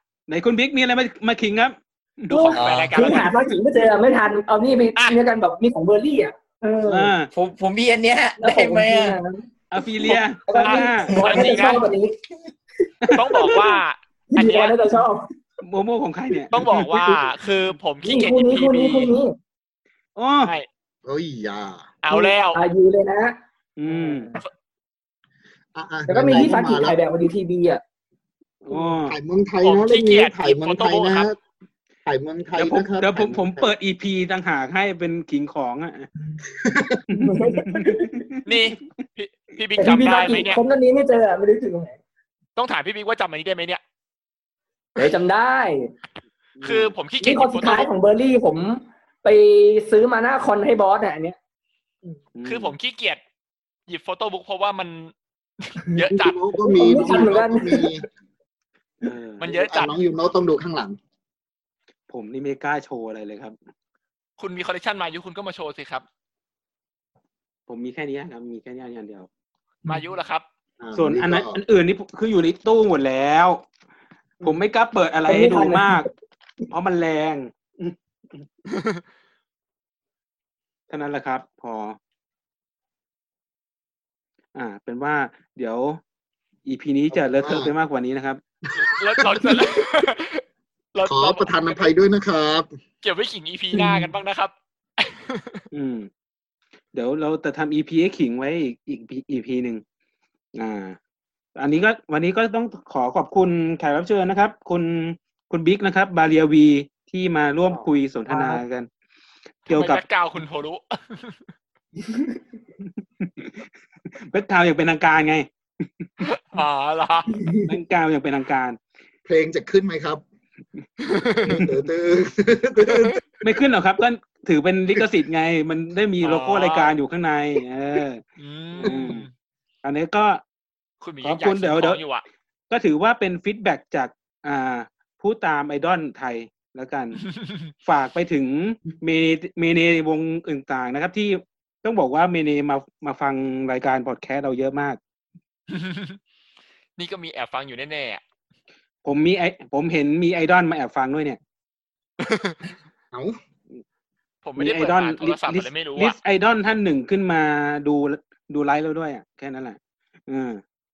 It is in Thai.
ไหนคุณบิ๊กมีอะไรมามาขิงครับ ดูของแฟนรายการ คื แล้ อ วกั หาน ซากิไม่เจอไม่ทันเอานี่ไปเนื้อกันแบบมีของเบอร์รี่อ่ะเออ อ่า ผมผมมีอันเนี้ยได้ไหมอะ อาฟิเลีย แล้วก็ อ่า บอยน่าจะชอบวันนี้ ต้องบอกว่า อัน พี่ เนี้ บอย ยน่าจะชอบ โมโมของใครเนี่ย ต้องบอกว่า คือผมขี้ นี่ เกียจห คู่ ยิบ นี้ พี คู่ บี นี้คู่นี้ อ๋อ ใช่ เอ้ยอย่า เอาแล้ว อายุเลยนะ อืม อ่ะอ่ะ แล้วก็มีที่ซากิ ไหนๆ ถ่ายแบบวันดีทีบีอ่ะ อ๋อ ถ่ายเมืองไทยนะเรื่องนี้ถ่ายเมืองไทยนะฮะถ่ายเมืองไทย เดี๋ยวผม นะครับ เดี๋ยวผมผมเปิดอีพีต่างหากให้เป็นขิงของอ่ะ นี่พี่พี่บิ๊ก แต่ที่ จำได้ ซา ไหม กิ เนี่ย คนคนนี้ไม่เจออะไม่รู้ถึงตรงไหน ต้องถามพี่บิ๊กว่าจำอันนี้ได้ไหมเนี่ย เดี๋ยวจำได้ คือผมขี้เกียจ นี่ ห ค ยิ น บโฟ สุด โต้ ท้าย บุ๊ก ของเบอร์รี่ผมไปซื้อมาหน้าคอนให้บอสเนี่ยอันเนี้ย คือผมขี้เกียจหยิบโฟโต้บุ๊กเพราะว่ามัน เยอะจัด น้องก็มีน้องยูโนะก็มี เออ มันเยอะจัด น้องยูโนะต้องดูข้างหลัง ผมนี่ไม่กล้าโชว์อะไรเลยครับ คุณมีคอลเลคชันมายุคุณก็มาโชว์สิครับ ผมมีแค่นี้ครับมีแค่นี้อันเดียว มายุล่ะครับ ส่วนอันนั้นอันอื่นนี่คืออยู่ในตู้หมดแล้ว ผมไม่กล้าเปิดอะไรให้ดูมาก เพราะมันแรง เท่านั้นแหละครับ พอ อ่า เป็นว่า เดี๋ยวอีพีนี้จะเลอะเทอะไปมากกว่านี้นะครับ แล้วเราจะเรา ขอ เรา ประทานอภัยด้วยนะครับ เก็บไว้ขิงอีพีหน้ากันบ้างนะครับ อืม เดี๋ยวเราจะทำ EP ให้ขิงไว้อีกอีก EP หนึ่งอ่า อันนี้ก็วันนี้ก็ต้องขอขอบคุณแขกรับเชิญนะครับ คุณคุณบิ๊กนะครับ บาเรียวีที่มาร่วมคุยสนทนากัน เกี่ยวกับ ทำไมแบ็คกราวด์คุณโทรุ แบ็กกราวอย่างเป็นทางการ ไง อ๋อเหรอ แบ็กกราวอย่างเป็นทางการ เพลงจะขึ้นไหมครับตื้อตื้อ ไม่ขึ้นหรอกครับ ก็ถือเป็นลิขสิทธิ์ไง มันได้มีโลโก้รายการอยู่ข้างใน เออ อื อื ม ม อันนี้ก็ คุณหมี ข ยั อง บ อยา คุ ก ณ ซื้อ เดี๋ยขว องอยู่อ่ะ ก็ถือว่าเป็นฟีดแบ็กจากอ่าผู้ตามไอดอลไทยแล้ว กัน ฝากไปถึงเมเมเนวงต่างๆนะครับ ที่ต้องบอกว่าเมเนมามาฟังรายการพอดแคสต์เราเยอะมาก นี่ก็มีแอบฟังอยู่แน่ๆอะ ผมมีไอผมเห็นมีไอดอลมาแอบฟังด้วยเนี่ย เอา ผมไม่ได้ มี เปิไอดดอล หาโทรศัพท์ ลิส เลยไม่รู้ ลิส อ่ะ ไอดอลท่านหนึ่งขึ้นมาดูดูไลฟ์เราด้วยอ่ะแค่นั้นแหละเออ